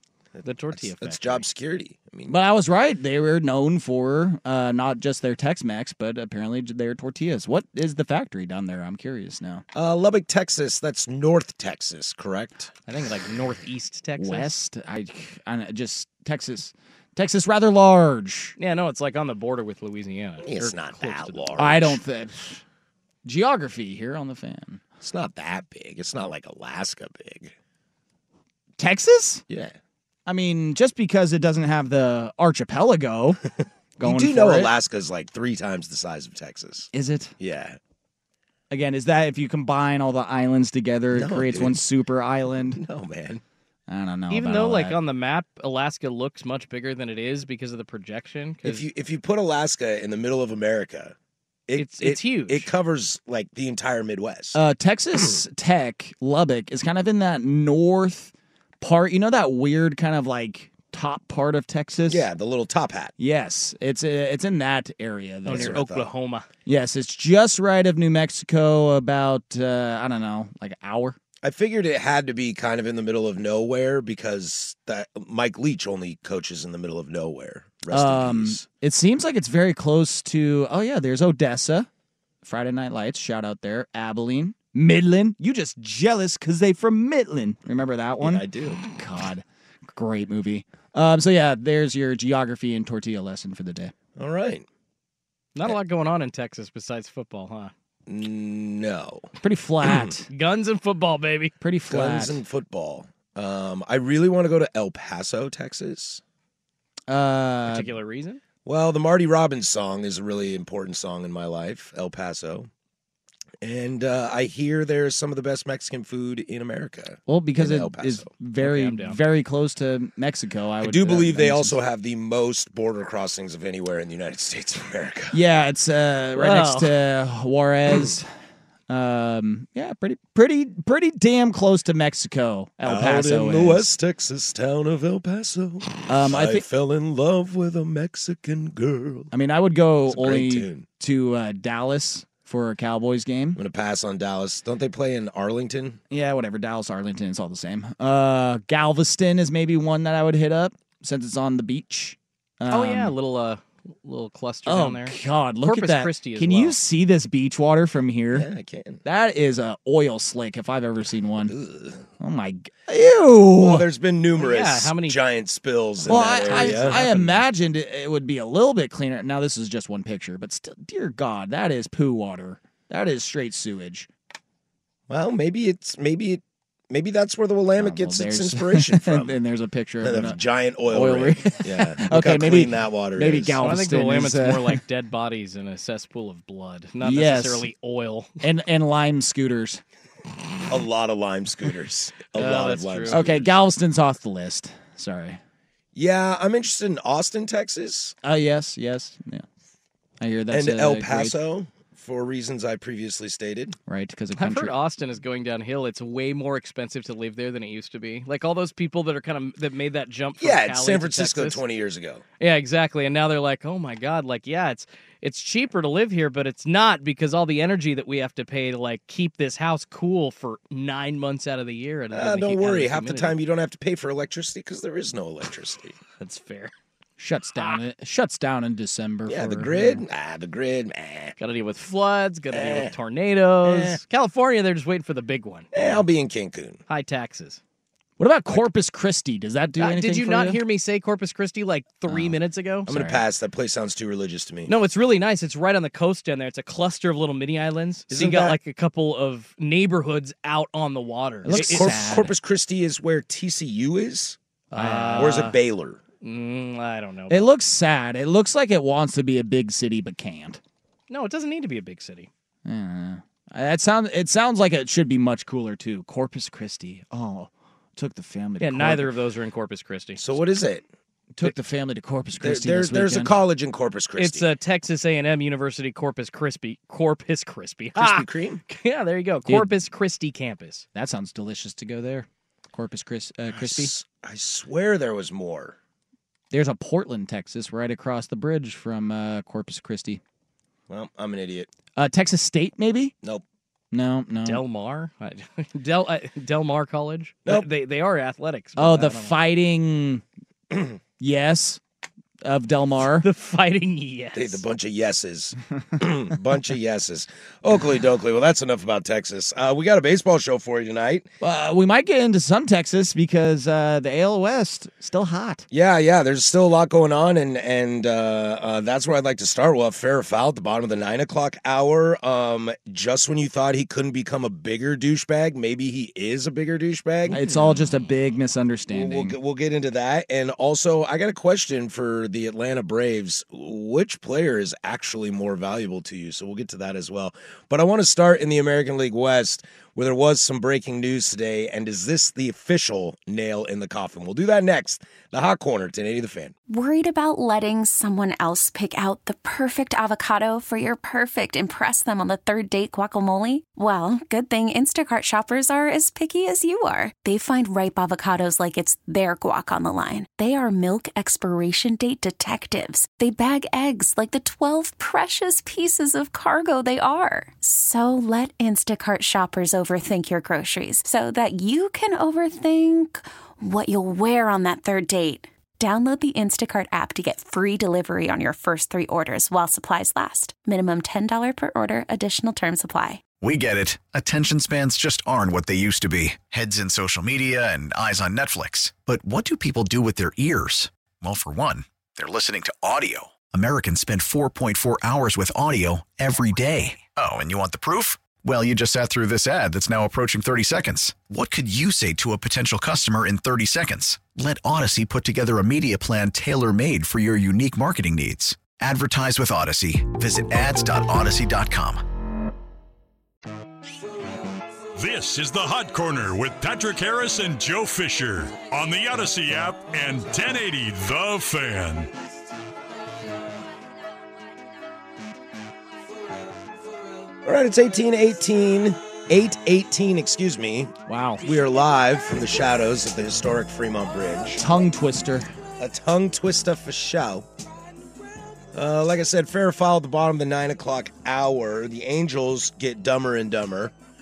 the tortilla. that's, that's factory. job security. I mean, But I was right; they were known for uh, not just their Tex-Mex, but apparently their tortillas. What is the factory down there? I'm curious now. uh, Lubbock, Texas, that's North Texas, correct? I think like northeast Texas. West, I, I don't- just Texas, Texas rather large. Yeah, no, it's like on the border with Louisiana. It's Or not close that to the- large. I don't think geography here on the fan. It's not that big. It's not like Alaska big. Texas? Yeah. I mean, just because it doesn't have the archipelago going. You do for know it. Alaska's like three times the size of Texas. Is it? Yeah. Again, is that if you combine all the islands together, it No, creates dude. one super island? No, man. I don't know. Even about though all like that. on the map, Alaska looks much bigger than it is because of the projection. 'cause If you if you put Alaska in the middle of America, it, It's- it's it- huge. It covers like the entire Midwest. uh, Texas Tech Lubbock is kind of in that north part. You know that weird kind of like top part of Texas. yeah, the little top hat. Yes, it's uh, it's in that area. oh, There. near what I thought. Oklahoma, Yes, it's just right of New Mexico, about uh, I don't know, like an hour. I figured it had to be kind of in the middle of nowhere because that Mike Leach only coaches in the middle of nowhere. Rest in Um, peace. it seems like it's very close to. Oh yeah, there's Odessa, Friday Night Lights. Shout out there, Abilene, Midland. You just jealous because they from Midland. Remember that one? Yeah, I do. God, great movie. Um, so yeah, there's your geography and tortilla lesson for the day. All right. not a Eh. lot going on in Texas besides football, huh? No. Pretty flat. Guns and football, baby. Pretty flat. Guns and football. Um, I really want to go to El Paso, Texas. uh, Particular reason? Well, the Marty Robbins song is a really important song in my life, El Paso. And uh, I hear there's some of the best Mexican food in America. Well, because In it El is Paso. very, Okay, I'm down. very close to Mexico. I, I would, do believe uh, they mention. also have the most border crossings of anywhere in the United States of America. Yeah, it's uh, right next to Juarez. um, yeah, pretty, pretty, pretty damn close to Mexico. El Paso Out in is. the West Texas town of El Paso, Um, I I, think. fell in love with a Mexican girl. I mean, I would go It's a great only tune. to uh, Dallas for a Cowboys game. I'm gonna pass on Dallas. Don't they play in Arlington? Yeah, whatever. Dallas, Arlington, it's all the same. Uh, Galveston is maybe one that I would hit up since it's on the beach. oh yeah, a Um, little uh, little cluster Oh down there. God, look at Corpus that! Christi as Can you well. see this beach water from here? Yeah, I can. That is a oil slick if I've ever seen one. Ugh. Oh my g- ew! Well, there's been numerous Yeah, how many- giant spills in Well, that I, area. I, I imagined it, it would be a little bit cleaner. Now this is just one picture, but still, dear God, that is poo water. That is straight sewage. well, maybe it's maybe it maybe that's where the Willamette Oh, gets well, its there's- inspiration from. and, and there's a picture of Of an- giant oil, oil rig. rig. yeah. Look Okay, how maybe- clean that water maybe is. Gal- Well, I think the Galveston is, Willamette's uh, more like dead bodies in a cesspool of blood, not Yes. necessarily oil. and and lime scooters. a lot of lime scooters. Oh, A Yeah, lot of Oh, that's lime. true. Scooters. Okay, Galveston's off the list. Sorry. Yeah, I'm interested in Austin, Texas, Oh yes, yes, yeah. I hear that's and a- a El great- Paso for reasons I previously stated. right? Because of I've heard country. Austin is going downhill. It's way more expensive to live there than it used to be. Like all those people that are kind of that made that jump. From yeah, it's Cali San to Francisco Texas. 20 years ago. Yeah, exactly. And now they're like, oh my god, like yeah, it's it's cheaper to live here, but it's not because all the energy that we have to pay to like keep this house cool for nine months out of the year. And live Uh, in the don't heat- out of worry, half the humidity." time you don't have to pay for electricity because there is no electricity. that's fair. shuts down. It shuts down in December. yeah, the for- grid, ah, the grid, meh. Got to deal with floods. Got to deal Eh. with tornadoes. Eh. California, they're just waiting for the big one. Eh, I'll be in Cancun. High taxes. What about Corpus Christi? Does that do Uh, anything? did you for not hear me say Corpus Christi like three Oh. minutes ago? I'm going to Sorry. pass. That place sounds too religious to me. No, it's really nice. It's right on the coast down there. It's a cluster of little mini islands. so Isn't you got that- like a couple of neighborhoods out on the water. It looks It- Cor- it's- sad. Corpus Christi is where TCU is, Ah. uh, or is it Baylor? mm, I don't Eh. know. It looks sad. It looks like it wants to be a big city but can't. no, it doesn't need to be a big city. Uh, that sounds. It sounds like it should be much cooler too. Corpus Christi. Oh, took the family. Yeah, to neither Corpus, of those are in Corpus Christi. So what is it? took the family to Corpus There, Christi. there- this there's a weekend. college in Corpus Christi. It's a Texas A&M University Corpus Crispy. Corpus Crispy. Ah! Krispy Kreme. Yeah, there you go. Corpus Christi campus. That sounds delicious to go there. Corpus Chris, uh, Christi. S- I swear there was more. There's a Portland, Texas, right across the bridge from uh, Corpus Christi. Well, I'm an idiot. Uh, Texas State, maybe? Nope. No, no. Del Mar? I- Del, uh, Del Mar College? Nope. They, they are athletics. but oh, I the don't know. fighting. yes, of Del Mar. The fighting yes. They, the bunch of yeses. bunch of yeses. Oakley Doakley. Well, that's enough about Texas. Uh, we got a baseball show for you tonight. Uh, we might get into some Texas because uh, the AL West still hot. Yeah, yeah. There's still a lot going on, and and uh, uh, that's where I'd like to start. We'll have Farrah Fowl at the bottom of the nine o'clock hour. Um, just when you thought he couldn't become a bigger douchebag, maybe he is a bigger douchebag. It's all just a big We'll, we'll, misunderstanding. get- we'll get into that. And also, I got a question for the Atlanta Braves. Which player is actually more valuable to you? So we'll get to that as well. But I want to start in the American League West, where there was some breaking news today. And is this the official nail in the coffin? We'll do that next. The Hot Corner, 1080 The Fan. Worried about letting someone else pick out the perfect avocado for your perfect impress them on the third date guacamole? Well, good thing Instacart shoppers are as picky as you are. They find ripe avocados like it's their guac on the line. They are milk expiration date detectives. They bag eggs like the 12 precious pieces of cargo they are. So let Instacart shoppers overthink your groceries so that you can overthink what you'll wear on that third date. Download the Instacart app to get free delivery on your first three orders while supplies last. Minimum $10 per order, additional term supply. We get it. Attention spans just aren't what they used to be heads in social media and eyes on Netflix. But what do people do with their ears? Well, for one, they're listening to audio. Americans spend 4.4 hours with audio every day. Oh, and you want the proof? Well, you just sat through this ad that's now approaching 30 seconds. What could you say to a potential customer in 30 seconds? Let Odyssey put together a media plan tailor made for your unique marketing needs. Advertise with Odyssey. Visit ads.odyssey.com. This is the Hot Corner with Patrick Harris and Joe Fisher on the Odyssey app and 1080 The Fan. All right, it's 1818. 818, excuse me. Wow. We are live from the shadows of the historic Fremont Bridge. Tongue twister. A tongue twister for show. Uh, like I said, fair foul at the bottom of the nine o'clock hour. The Angels get dumber and dumber.